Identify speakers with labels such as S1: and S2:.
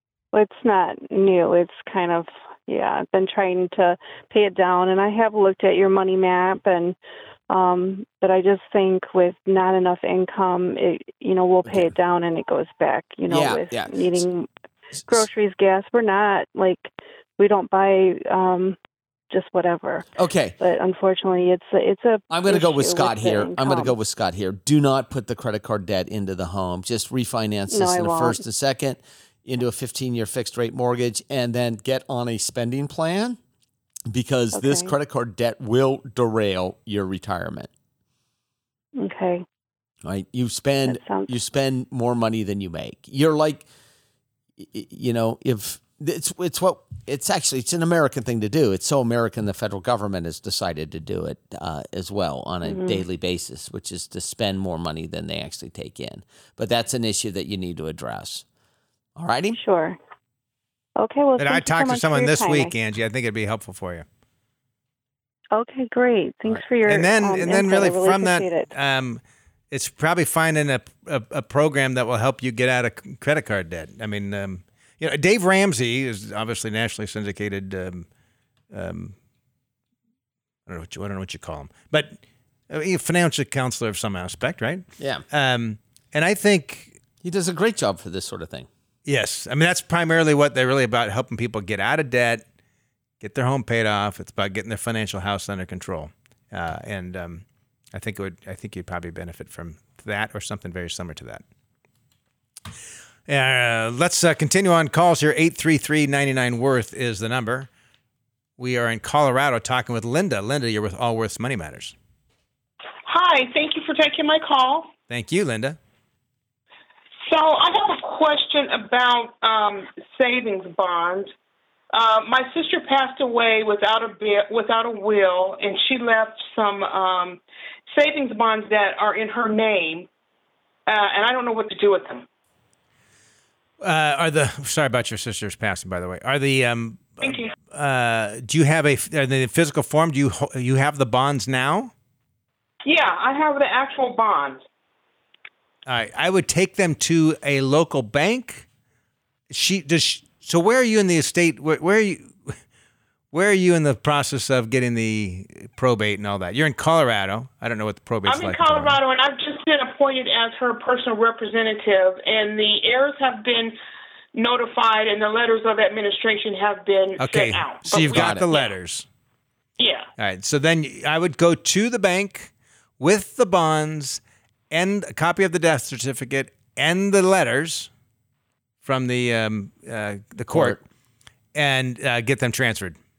S1: well, it's not new. It's kind of yeah. I've been trying to pay it down, and I have looked at your money map, and um, but I just think with not enough income, it you know we'll pay
S2: Okay.
S1: it down and it goes back. You know,
S2: Yeah,
S1: with
S2: yeah.
S1: needing groceries, gas. We're not like we don't buy um, just whatever.
S2: Okay,
S1: But unfortunately, it's a, it's a.
S2: I'm going to go with
S1: issue
S2: Scott
S1: the
S2: here. I'm going to
S1: income.
S2: go with Scott here. Do not put the credit card debt into the home. Just refinance
S1: No,
S2: this
S1: I
S2: in the
S1: won't.
S2: first and second into a fifteen year fixed rate mortgage, and then get on a spending plan because this
S1: Okay.
S2: credit card debt will derail your retirement.
S1: Okay.
S2: right? You spend
S1: That sounds-
S2: you spend more money than you make. You're like, y- y- you know, if it's it's what it's actually it's an American thing to do. It's so American. The federal government has decided to do it uh, as well on a
S1: Mm-hmm.
S2: daily basis, which is to spend more money than they actually take in. But that's an issue that you need to address. All righty.
S1: Sure. Okay. Well,
S3: But
S1: thank
S3: I
S1: you so
S3: talked
S1: much
S3: to
S1: for
S3: someone
S1: your
S3: this
S1: time.
S3: week, Angie. I think it'd be helpful for you.
S1: Okay, great. Thanks for your
S3: and then
S1: um,
S3: and then
S1: insight. I
S3: really, from that,
S1: appreciate it.
S3: um, it's probably finding a, a a program that will help you get out of c- credit card debt. I mean, um, you know, Dave Ramsey is obviously nationally syndicated. Um, um, I don't know what you, I don't know what you call him, but uh, a financial counselor of some aspect, right?
S2: Yeah,
S3: Um, and I think
S2: he does a great job for this sort of thing.
S3: Yes. I mean, that's primarily what they're really about helping people get out of debt, get their home paid off. It's about getting their financial house under control. Uh, and um, I think it would, I think you'd probably benefit from that or something very similar to that. Uh, let's uh, continue on calls here. 833 99 Worth is the number. We are in Colorado talking with Linda. Linda, you're with All Worth's Money Matters.
S4: Hi, thank you for taking my call.
S3: Thank you, Linda.
S4: So I have a question about um, savings bonds. Uh, my sister passed away without a bi- without a will, and she left some um, savings bonds that are in her name, uh, and I don't know what to do with them.
S3: Uh, are the sorry about your sister's passing, by the way. Are the um,
S4: Thank you.
S3: uh, do you have a are they in physical form? Do you ho- you have the bonds now?
S4: Yeah, I have the actual bonds.
S3: All right, I would take them to a local bank. She does. She, so where are you in the estate? Where, where are you? Where are you in the process of getting the probate and all that? You're in Colorado. I don't know what the probate's
S4: I'm in
S3: like. uh,
S4: Colorado, and I've just been appointed as her personal representative, and the heirs have been notified, and the letters of administration have been
S3: Okay,
S4: sent out.
S3: so
S4: But
S3: you've
S4: we-
S3: got,
S2: Got it.
S3: the letters.
S4: yeah.
S3: All right. So then I would go to the bank with the bonds and a copy of the death certificate and the letters from the um, uh, the court, and uh, get them transferred.